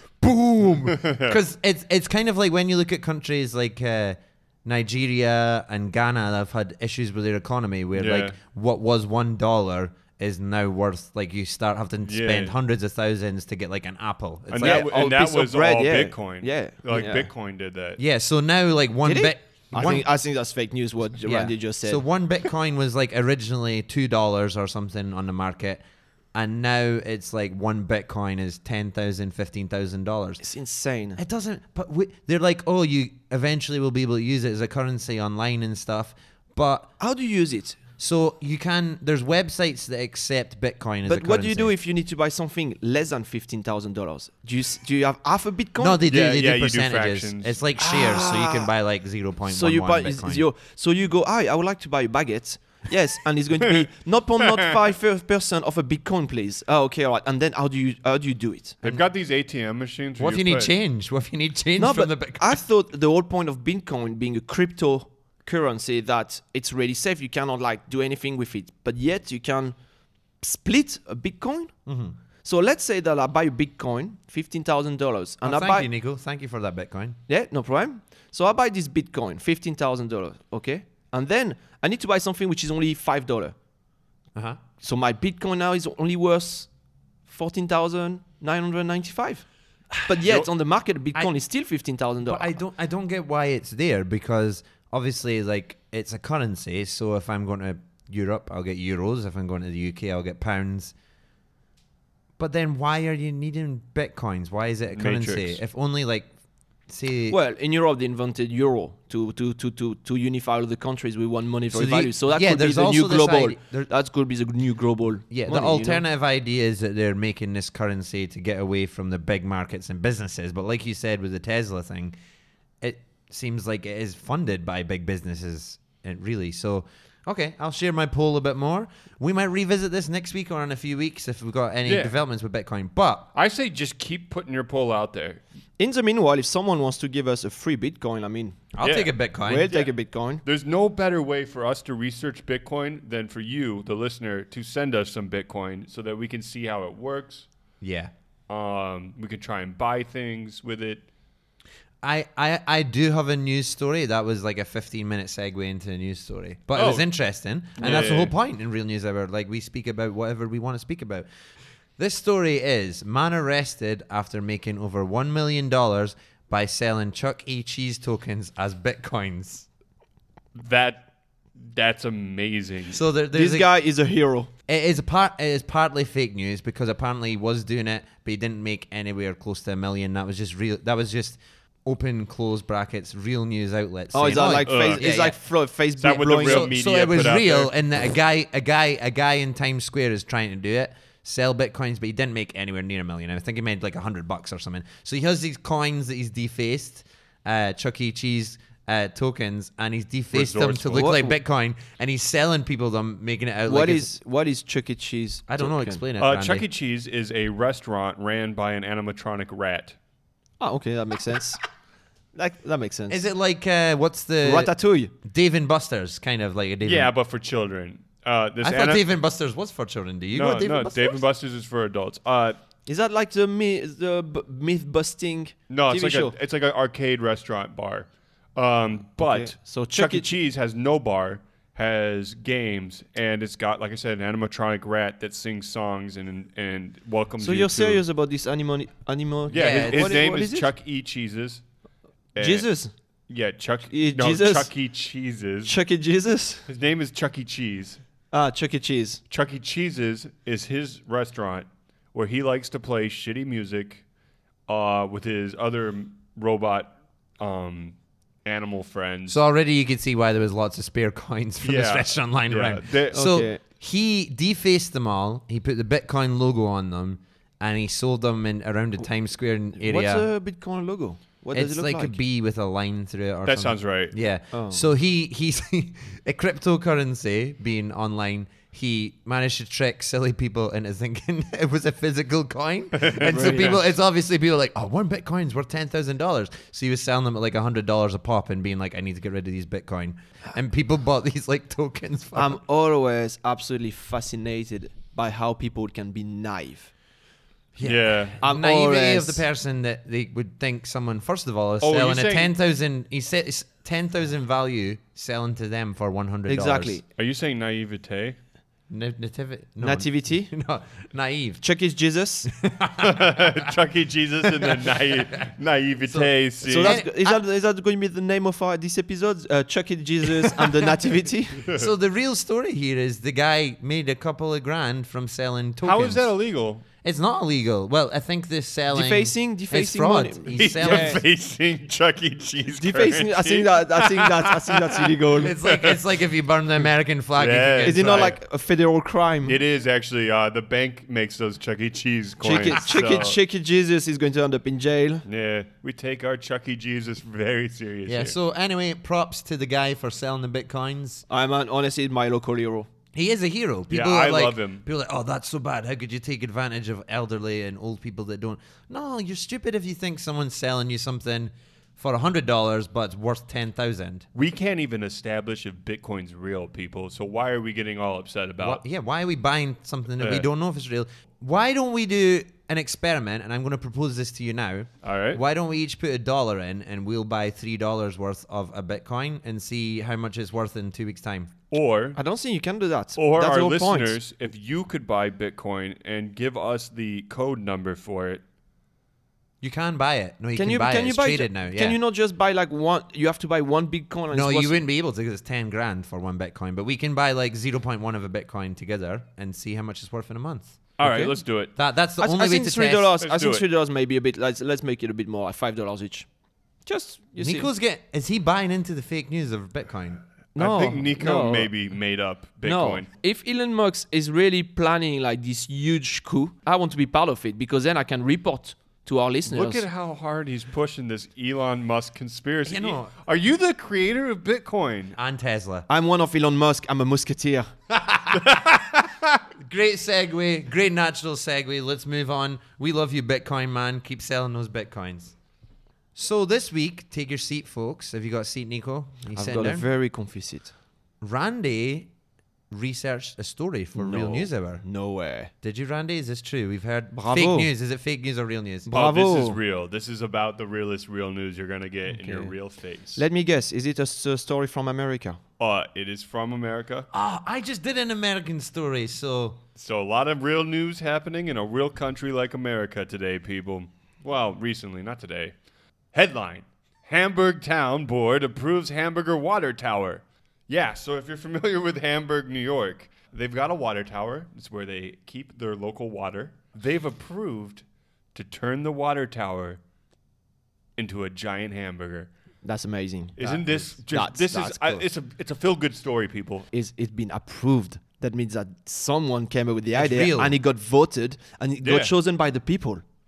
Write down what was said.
Bitcoin. boom. Because it's it's kind of like when you look at countries like uh, Nigeria and Ghana that have had issues with their economy, where Yeah. like what was one dollar is now worth like you start having to Yeah. spend hundreds of thousands to get like an apple. It's And like, oh, that, Yeah, w- all and that piece of was bread, all yeah. Bitcoin. Yeah, Like yeah. Bitcoin did that. yeah, so now like one Did he? bit. one- I think I think that's fake news. What Yeah. Randy just said. So one Bitcoin was like originally two dollars or something on the market, and now it's like one Bitcoin is ten thousand, fifteen thousand dollars. it's insane. It doesn't. But we, they're like, oh, you eventually will be able to use it as a currency online and stuff. But How do you use it? so you can. There's websites that accept Bitcoin as a currency. But what do you do if you need to buy something less than fifteen thousand dollars? Do you s- do you have half a Bitcoin? no, they do. Yeah, they yeah, do you do percentages. fractions. it's like shares, so you can Ah. buy like zero point so you buy is- Bitcoin. is your, so you go. I I would like to buy a baguette. Yes, and it's going to be not point not five percent of a Bitcoin, please. Oh, okay, all right. And then how do you how do you do it? They've got these ATM machines. where what if you need put- change? What if you need change No, from the but Bitcoin? I thought the whole point of Bitcoin being a crypto currency that it's really safe. You cannot like do anything with it, but yet you can split a Bitcoin. Mm-hmm. So let's say that I buy a Bitcoin, fifteen thousand dollars, and Oh, I thank buy you, Nico. Thank you for that Bitcoin. yeah, no problem. So I buy this Bitcoin, fifteen thousand dollars, okay, and then I need to buy something which is only five dollar. Uh huh. So my Bitcoin now is only worth fourteen thousand nine hundred ninety-five. But yet on the market, Bitcoin is still fifteen thousand dollars. But I don't I don't get why it's there because obviously like it's a currency. So if I'm going to Europe, I'll get euros. If I'm going to the UK, I'll get pounds. But then why are you needing bitcoins? Why is it a currency? Matrix. If only like say Well, in Europe, they invented euro to to to to, to unify all the countries with one monetary So the- value. So that yeah, could be there's the new also this global. idea- there- that could be the new global. yeah, the money, you know? alternative idea is that they're making this currency to get away from the big markets and businesses. But like you said with the Tesla thing, it seems like it is funded by big businesses, and really. So, okay, I'll share my poll a bit more. We might revisit this next week or in a few weeks if we've got any Yeah. developments with Bitcoin. But I say just keep putting your poll out there. In the meanwhile, if someone wants to give us a free Bitcoin, I mean, I'll Yeah. take a Bitcoin. we'll take a Bitcoin. There's no better way for us to research Bitcoin than for you, the listener, to send us some Bitcoin so that we can see how it works. yeah. Um, we can try and buy things with it. I, I, I do have a news story that was like a 15 minute segue into a news story, but it was Oh. interesting, and Yeah, that's the yeah, whole yeah. point in Real News Hour. Like we speak about whatever we want to speak about. This story is man arrested after making over one million dollars by selling Chuck E. Cheese tokens as bitcoins. That that's amazing. So there, there's This a, guy is a hero. It is a part. It is partly fake news because apparently he was doing it, but he didn't make anywhere close to a million. That was just real. That was just open close brackets real news outlets. Oh, is saying, that like "Oh, face, yeah, it's yeah." like fro- Facebook Uh, that what the blowing real up? meat- so media it was put out real there. in that a guy a guy a guy in Times Square is trying to do it sell bitcoins but he didn't make anywhere near a million I think he made like a hundred bucks or something so he has these coins that he's defaced uh, Chuck E. Cheese uh, tokens and he's defaced them to Resourceful. look What- like bitcoin and he's selling people them making it out What like it's- is what is Chuck E. Cheese? I don't know token? explain it Uh, Randy. Chuck E. Cheese is a restaurant ran by an animatronic rat. Mm-hmm. Oh, okay, that makes sense. Like that makes sense. is it like uh, what's the Ratatouille? Dave and Buster's kind of like a Dave Yeah, and, but for children. Uh, this I thought ana- Dave and Buster's was for children do you no, go Dave no, and Buster's Dave and Buster's is for adults. Uh, Is that like the myth, the b- myth busting no, TV it's like show? a, it's like an arcade restaurant bar. Um, but Okay, so Chuck, Chuck E. E. Cheese has no bar, has games, and it's got like I said, an animatronic rat that sings songs and and welcomes. so you you're to- serious about this animal? Animal? Yeah, Yeah, his, it's- his What i- name what is, it? Chuck E. Cheeses. Uh, Jesus. Yeah, Chuck. E. No, Jesus? Chuck E. Cheeses. Chuck E. Jesus. his name is Chuck E. Cheese. Ah, Chuck E. Cheese. Chuck E. Cheese's is his restaurant where he likes to play shitty music uh, with his other m- robot um, animal friends. So already you could see why there was lots of spare coins from this Yeah. restaurant lying Yeah. around. They- so Okay. he defaced them all. He put the Bitcoin logo on them, and he sold them in around the Times Square area. What's a Bitcoin logo? What does it's it look like, like? a bee with a line through it. Or that something. sounds right. Yeah. Oh. So he he's a cryptocurrency being online. He managed to trick silly people into thinking it was a physical coin, and so Right. people. It's obviously people like, oh, one bitcoin's worth ten thousand dollars. So he was selling them at like hundred dollars a pop and being like, I need to get rid of these bitcoin, and people bought these like tokens. For I'm always absolutely fascinated by how people can be naive. Yeah. I'm naivety always, of the person that they would think someone first of all is Oh, are you selling a saying- ten thousand. He says ten thousand value selling to them for one hundred Exactly. Are you saying naivete? Na- nativity. No, Nativity. No, naive. Chuck E. Jesus. Chuck E. Jesus and the naive, naivete scene. So that's, Yeah. is, that, is that going to be the name of our, this episode? Uh, Chuck E. Jesus and the Nativity? so the real story here is the guy made a couple of grand from selling tokens. How is that illegal? it's not illegal. Well, I think this selling Defacing- is defacing fraud. money. He's selling. defacing Chuck E. Cheese. Defacing, I think that I think that I think that's illegal. It's like it's like if you burn the American flag. you Yeah. can Is get- it not right. like a federal crime? It is actually. Uh, the bank makes those Chuck E. Cheese coins. Chicken, chicken, so- chicken Jesus is going to end up in jail. Yeah, we take our Chuck E. Jesus very seriously. yeah. So anyway, props to the guy for selling the bitcoins. I'm an, honestly my local hero. He is a hero. People I are like, love him. People are like, oh, that's so bad. How could you take advantage of elderly and old people that don't? No, you're stupid if you think someone's selling you something for hundred dollars, but it's worth ten thousand. We can't even establish if Bitcoin's real, people. So why are we getting all upset Wha- about? yeah, why are we buying something that we Oh. Yeah. don't know if it's real? Why don't we do an experiment? And I'm going to propose this to you now. All right. Why don't we each put a dollar in and we'll buy $3 worth of a Bitcoin and see how much it's worth in two weeks' time? Or I don't think you can do that. or That's our the whole listeners, if you could buy Bitcoin and give us the code number for it, You can buy it. No, you can, Can you buy can it. you It's buy traded now. Yeah. Can you not just buy like one? You have to buy one Bitcoin. And no, it's you worth- wouldn't be able to because it's 10 grand for one Bitcoin. But we can buy like 0.1 of a Bitcoin together and see how much it's worth in a month. All Okay. right, let's do it. That, that's the I, th- only I way think to three test. dollars. I Let's think do it. three dollars maybe a bit. Let's let's make it a bit more, like five dollars each. Just you Nico's see. get is he buying into the fake news of Bitcoin? No, I think Nico no. maybe made up No, Bitcoin. if Elon Musk is really planning like this huge coup, I want to be part of it because then I can report to our listeners. Look at how hard he's pushing this Elon Musk conspiracy. You know- Are you the creator of Bitcoin? And Tesla. I'm one of Elon Musk. I'm a musketeer. Great segue, great natural segue. Let's move on. We love you, Bitcoin man. Keep selling those bitcoins. So this week, take your seat, folks. Have you got a seat, Nico? Are You I've sitting got a down? very confused. Randy researched a story for Real News Hour. No way. Did you, Randy? Is this true? We've heard Bravo. fake news. Is it fake news or real news? Oh, Bravo. this is real. This is about the realest real news you're gonna get in your Okay. real face. Let me guess. Is it a s- a story from America? uh, it is from America. Ah, I just did an American story, so So a lot of real news happening in a real country like America today, people. Well, recently, not today. Headline: Hamburg Town Board approves hamburger water tower. Yeah, so if you're familiar with Hamburg, New York, they've got a water tower. It's where they keep their local water. They've approved to turn the water tower into a giant hamburger. That's amazing. Isn't this just that's- this that's is I, cool. it's a it's a feel good story, people. Is it been approved? That means that someone came up with the idea real. and it got voted and it Yeah. got chosen by the people.